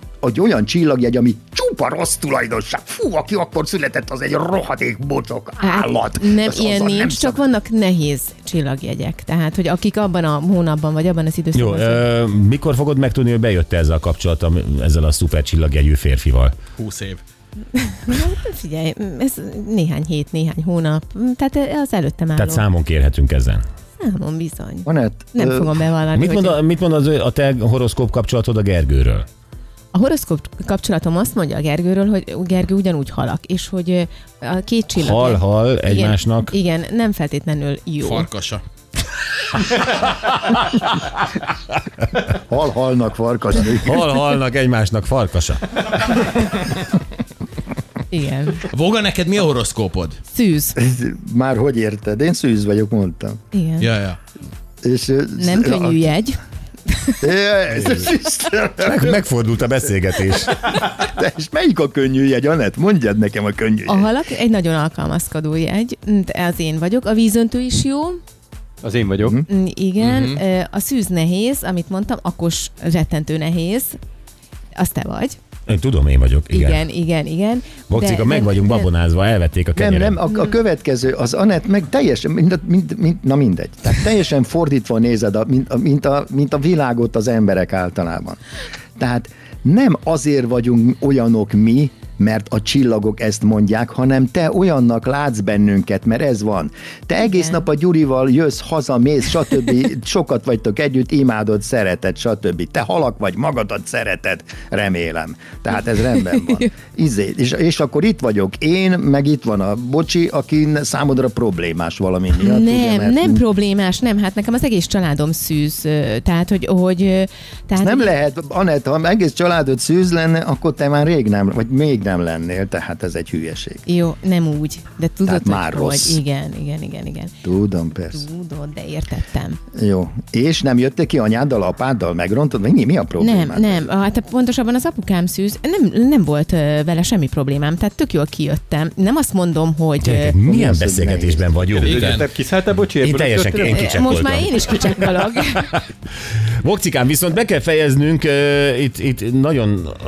hogy olyan csillagjegy, ami csupa rossz tulajdonság. Fú, aki akkor született, az egy rohadék bocsok, Hát állat. Nem, Az- ilyen azzal nincs, nem csak vannak nehéz csillagjegyek. Tehát, hogy akik abban a hónapban, vagy abban az Jó, időszakban... ö, mikor fogod megtudni, hogy bejött ezzel a kapcsolatom, ezzel a szuper csillagjegyű férfival? 20 év. Hát Figyelj, ez néhány hét, néhány hónap, tehát az előttem álló Tehát számon kérhetünk ezen. számom bizony. Van -e, Nem fogom bevallani, Mit mond, hogy a, mit mond az, a te horoszkóp kapcsolatod a Gergőről? a horoszkóp kapcsolatom azt mondja a Gergőről, hogy Gergő ugyanúgy halak, és hogy ö, a két csillag... Hal-hal egymásnak. Igen, igen, nem feltétlenül jó. Farkasa. Hal-halnak farkas. Hal-halnak egymásnak farkasa. Igen. Voga, neked mi a horoszkópod? Szűz. Már hogy érted? Én szűz vagyok, mondtam. Igen. Ja, ja. És, ö, Nem a- könnyű jegy. Ez- Istenem. Meg, megfordult a beszélgetés. De és melyik a könnyű jegy, Anett? Mondjad nekem a könnyű A jegy. halak egy nagyon alkalmazkodó jegy, de az én vagyok. A vízöntő is jó, Az én vagyok. Mhm. Mm, igen. Ö, A szűz nehéz, amit mondtam, akos rettentő nehéz. Az te vagy. Én tudom, én vagyok. Igen. igen. Igen, igen, igen. Bokcika, De- meg de- vagyunk de- babonázva, elvették a Nem, kenyeret. nem, a, a következő, az Anett meg teljesen, mind, mind, mind, na mindegy, tehát teljesen fordítva nézed, a, mint, a, mint, a, mint a világot az emberek általában. Tehát nem azért vagyunk olyanok mi, mert a csillagok ezt mondják, hanem te olyannak látsz bennünket, mert ez van. Te egész Igen. nap a Gyurival jössz, haza, mész, stb. Sokat vagytok együtt, imádod, szereted, stb. Te halak vagy, magadat szereted, remélem. Tehát ez rendben van. Izé, és, és akkor itt vagyok én, meg itt van a bocsi, aki számodra problémás valami miatt. Hát ugye, Nem, mert nem problémás, nem. Hát nekem az egész családom szűz. ö, Tehát, hogy... hogy ö, tehát Nem lehet, Anett, ha egész családod szűz lenne, akkor te már rég nem, vagy még nem lennél, tehát ez egy hülyeség. Jó, nem úgy. De tudod, Tehát hogy már hogy, rossz. Igen, igen, igen, igen. Tudom, persze. Tudod, de értettem. Jó. És nem jöttek ki anyáddal, apáddal, megrontod? Mi, mi a probléma? Nem, nem, hát pontosabban az apukám szűz, nem, nem volt ö, vele semmi problémám, tehát tök jól kijöttem. Nem azt mondom, hogy... ö, Gyerekek, milyen beszélgetésben vagyunk? Igen. Kiszálltál, bocsi, ebből Én a teljesen, én történetből? kicsekkoltam. Most már én is kicsekkalak. Vokcikám, viszont be kell fejeznünk, ö, itt, itt nagyon...